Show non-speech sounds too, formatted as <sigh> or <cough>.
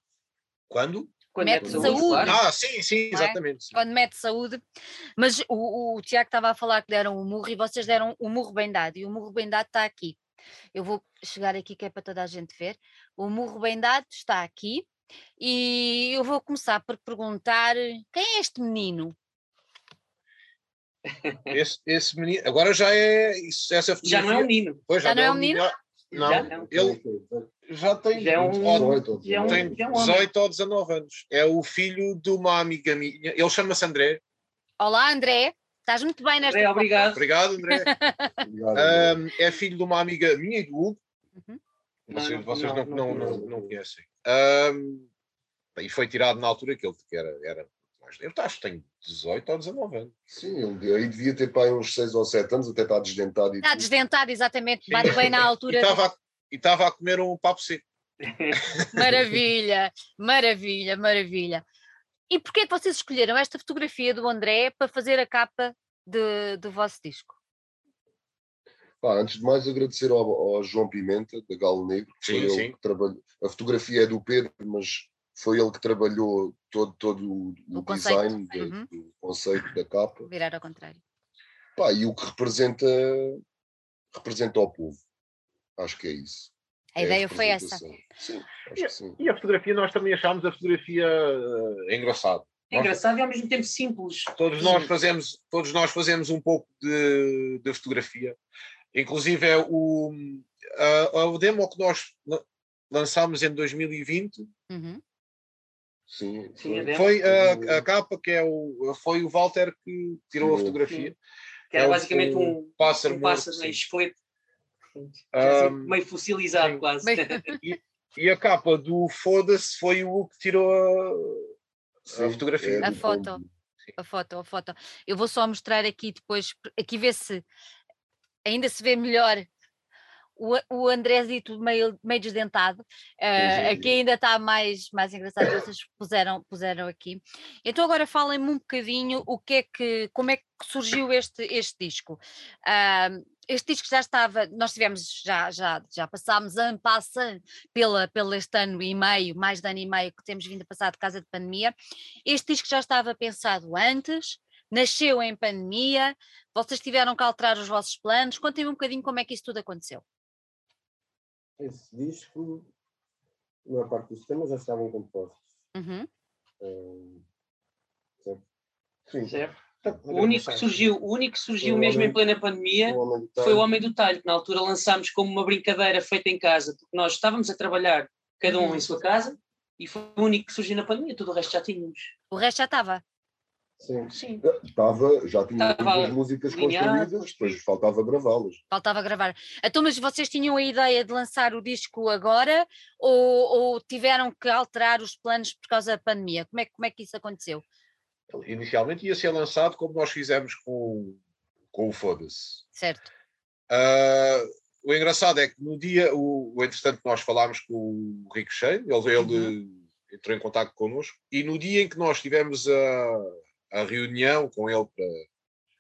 Quando? Quando mete saúde. saúde. Ah, sim, sim, é? exatamente. É? Quando mete saúde. Mas o, o Tiago estava a falar que deram o um murro e vocês deram o um murro bem dado. E o murro bem dado está aqui. Eu vou chegar aqui que é para toda a gente ver. O murro bem dado está aqui. E eu vou começar por perguntar quem é este menino? Esse, esse menino, agora já é isso, essa fotografia. Já não é um menino. Pois, já, já não é um menino? Não, não. ele já tem, já é um, 18, já é um, tem 18 ou 19 anos. É o filho de uma amiga minha. Ele chama-se André. Olá, André. Estás muito bem nesta André, obrigado. Obrigado, André. <laughs> obrigado, um, é filho de uma amiga minha e do Hugo. Uhum. Vocês, vocês não, não, não, não, conhecem. Um, e foi tirado na altura que ele era, era eu acho que tem 18 ou 19 anos. Sim, ele aí devia ter pai uns 6 ou 7 anos, até está desdentado. está tudo. desdentado, exatamente, bate bem na altura. E estava a, comer um papo seco. <laughs> maravilha, maravilha, maravilha. E porquê é que vocês escolheram esta fotografia do André para fazer a capa de, do vosso disco? Pá, antes de mais agradecer ao, ao, João Pimenta, da Galo Negro, que sim, foi sim. ele que trabalhou. A fotografia é do Pedro, mas foi ele que trabalhou todo, todo o, o, o design de, uhum. do conceito da capa. Virar ao contrário. Pá, e o que representa, representa ao povo. Acho que é isso. A é ideia a foi essa. Sim, e, sim. e, a fotografia, nós também achámos a fotografia uh, engraçado. É engraçado e ao mesmo tempo simples. Todos nós fazemos, todos nós fazemos um pouco de, de fotografia. Inclusive é o, a, a demo que nós lançámos em 2020. Uhum. Sim, foi, foi a, a, capa que é o, foi o Walter que tirou sim, a fotografia. Sim. Que era é basicamente o, um pássaro, um pássaro em esqueleto. Um, meio fossilizado sim. quase. <laughs> <laughs> E, e, a capa do Foda-se foi o que tirou a, a fotografia. É a foto. A foto, a foto. Eu vou só mostrar aqui depois, aqui ver se ainda se vê melhor o, o Andrésito meio, meio desdentado, uh, aqui ainda está mais, mais engraçado, vocês puseram, puseram aqui. Então agora falem-me um bocadinho o que é que, como é que surgiu este, este disco. Uh, este disco já estava, nós tivemos, já, já, já passámos ano passando pela, pelo este ano e meio, mais de ano e meio que temos vindo a passar de casa de pandemia. Este disco já estava pensado antes, nasceu em pandemia, vocês tiveram que alterar os vossos planos. Contem-me um bocadinho como é que isso tudo aconteceu. Esse disco, a maior parte dos temas já estavam compostos. Uhum. Um, certo? Sim. Certo. O único que surgiu, o único que surgiu mesmo homem, em plena pandemia o foi o Homem do Talho, que na altura lançámos como uma brincadeira feita em casa, porque nós estávamos a trabalhar, cada um em sua casa, e foi o único que surgiu na pandemia, tudo o resto já tínhamos. O resto já estava. Sim. Sim. Estava, já tinha as músicas construídas, depois faltava gravá-las. Faltava gravar. Então, mas vocês tinham a ideia de lançar o disco agora ou, ou, tiveram que alterar os planos por causa da pandemia? Como é, como é que isso aconteceu? Inicialmente ia ser lançado como nós fizemos com, com o Foda-se. Certo. Uh, o engraçado é que no dia, o, o entretanto, nós falámos com o Rico Cheio, ele, ele uhum. entrou em contato connosco, e no dia em que nós tivemos a a reunião com ele para,